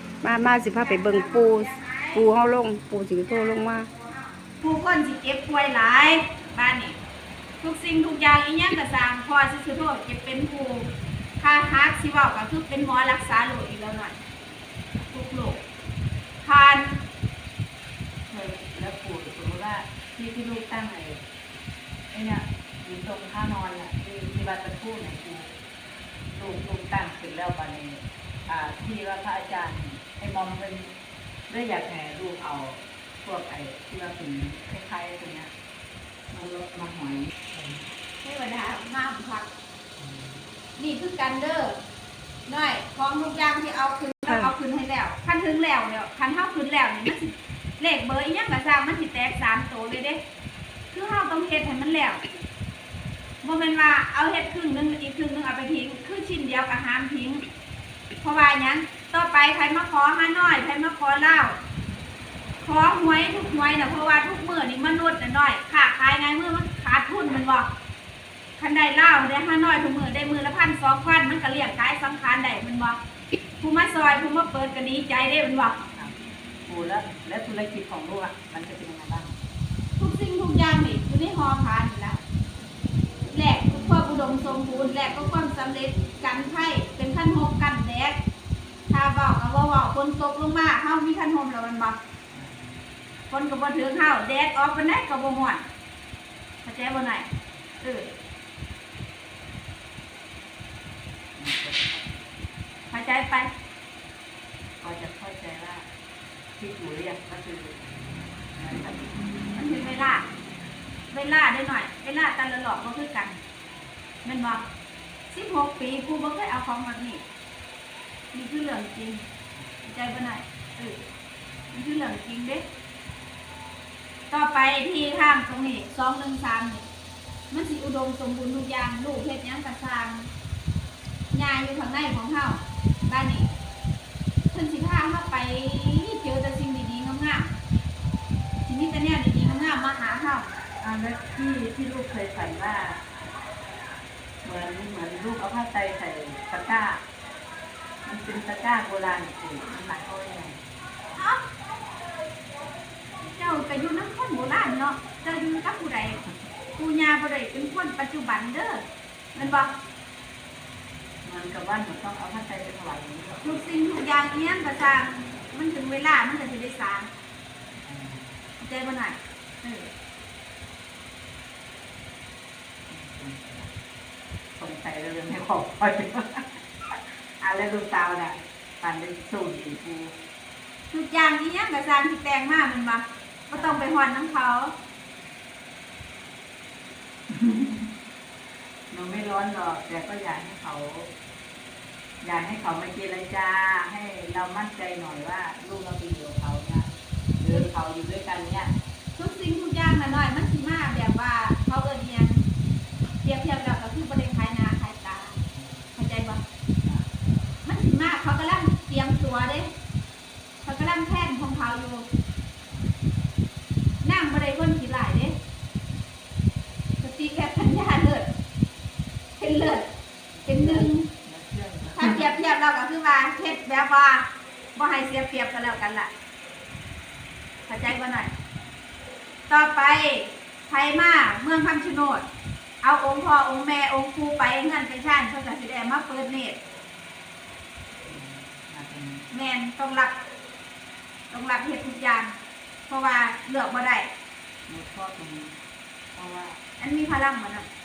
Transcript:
มามาสิพาไปเบิ่งปูปูเฮาลง ปูสิโทรลงมาผู้คนสิเก็บป่วยหลายบ้านนี่ทุกสิ่งทุกอย่างอีหยังก็สร้างพอสิคือโทษเก็บเป็นผู้ค่าฮักสิเว้าก็คือเป็นหมอรักษาโรคอีกแล้วหน่อยทุกโรคทานเคยแล้วปู่สมมติว่าที่ที่ลูกตั้งไอ้ไอ้เนี่ยอยู่ตรงท่านอนน่ะ วัดตะพูเนี่ยคือลูกลูกตั้งเสร็จแล้วปานนี้อ่าที่ว่าพระอาจารย์ให้มอมเป็นได้อยากแห่ลูกเอาพวกไอ้ที่ว่าเป็นคล้ายๆตัวเนี้ยมาลดมาหอยเทวดามามพัก นี่คือกันเด้อน้อยของทุกอย่างที่เอาคืนแล้วเอาคืนให้แล้วคันถึงแล้วแล้วคันเฮาคืนแล้วนี่มันสิเลขเบอร์อีหยังก็สร้ามันสิแตกสามตัวเลยเด้ คือเฮาต้องเฮ็ดให้มันแล้ว บ่แม่นว่าเอาเฮ็ดครึ่งหนึงอีกครึ่งหนึงเอาไปทิ้งคือชิ้นเดียวก็ห้ามทิ้ง เพราะว่าหยังต่อไปใครมาขอหาน้อยใครมาขอเหล้าขอหวยทุกหวยน่ะเพราะว่าทุกมื้อนี่มนุษย์น่ะน้อยค้าขายไงมื้อมันขาดทุนแมันบ่คันได้เหล้าได้ห้าน้อยทุกมื้อได้มื้อละพันสองพันมันก็เลี้ยงกายสังขารได้แมันบ่ผู้มาซอยผู้มาเปิดก็ดีใจได้แมันบ่ปู่แล้วแล้วธุรกิจของลูกอะมันจะเป็นยังไงบ้างทุกสิ่งทุกอย่างนี่อยู่ในหอพานนี่ละ แหลกก็ความอุดมสมบูรณ์แหลกก็ความสำเร็จกันไพ่เป็นขั้นโฮมกันแดดถ้าบอกก็ว่าบอกคนตกลงมาเฮามีขั้นโฮมแล้วมันบ่คนก็บ่ถึงเฮาแดดออกปานใดก็บ่ม่วนเข้าใจบ่ไหนเออเข้าใจไปก็จะเข้าใจว่าที่ปู่เรียกก็คือนะครับมันถึงเวลา เวลาได้หน่อย เวลาแต่ละหลอกบ่คือกันแม่นบ่16ปีกูบ่เคยเอาของแบบนี้นี่คือเรื่องจริง ใจบ่ไหนเออนี่คือเรื่องจริงเด้ต่อไปที่ข้างตรงนี้สองหนึ่งสามนี่มันสิอุดมสมบูรณ์ทุกอย่างลูกเฮ็ดยังกระสร้างยายอยู่ข้างในของเฮาบ้านนี้ อ่าแล้วที่ที่ลูกเคยฝันว่า เหมือนเหมือนลูกเอาผ้าไตรใส่ตะกร้า มันเป็นตะกร้าโบราณสิมันหมายความว่ายังไงเอ้าเจ้าก็อยู่นำคนโบราณเนาะเจ้าอยู่กับผู้ใดปู่ย่าบ่ได้เป็นคนปัจจุบันเด้อแมันบ่เหมือนกับว่าหนูต้องเอาผ้าไตรไปถวายอย่างนี้หรอทุกสิ่งทุกอย่างเนี้ยกระสร้างมันถึงเวลามันก็จะได้สร้างเข้าใจบ่หน่อยเออ งสัยเลยไม่ขอบคอยอะแล้วลูกสาวน่ะฝันเป็นสูตรสีฟูทุกอย่างนี้กระสร้างที่แต่งมามันบ่ก็ต้องไปหอนน้ำเขาหนูไม่ร้อนหรอก แต่ก็อยากให้เขา อยากให้เขามาเจรจา ให้เรามั่นใจหน่อยว่า ลูกเราไปอยู่กับเขาเนี่ยหรือเขาอยู่ด้วยกันเนี่ยทุกสิ่งทุกอย่างน่ะหน่อย มันสิมาแบบว่าเขาเอิ้นอิหยังเปรียบเทียบแล้วก็คือบ่ได้ขายหน้าขายตาเข้าใจบ่มันสิมาเขากำลังเตรียมตัวเด้เขากำลังแท่นของเขาอยู่นั่งบ่ได้คนขี้หลายเด้สติแค่ปัญญาเลิศเป็นเลิศเป็นหนึ่ง ถ้าเปรียบเทียบเราก็คือว่าเฮ็ดแบบว่า บ่ให้เสียเปรียบกันแล้วกันล่ะเข้าใจบ่หน่อย ต่อไปไทยมาเมืองคำชะโนด เอาองค์พ่อองค์แม่องค์ครูไปเงินไปชาติเพื่อจะสิได้มาเปิดเนตรแม่นต้องรับต้องรับเฮ็ดทุกอย่าง เพราะว่าเลือกบ่ได้หนูชอบตรงนี้เพราะว่าอันมีพลังเหมือนกัน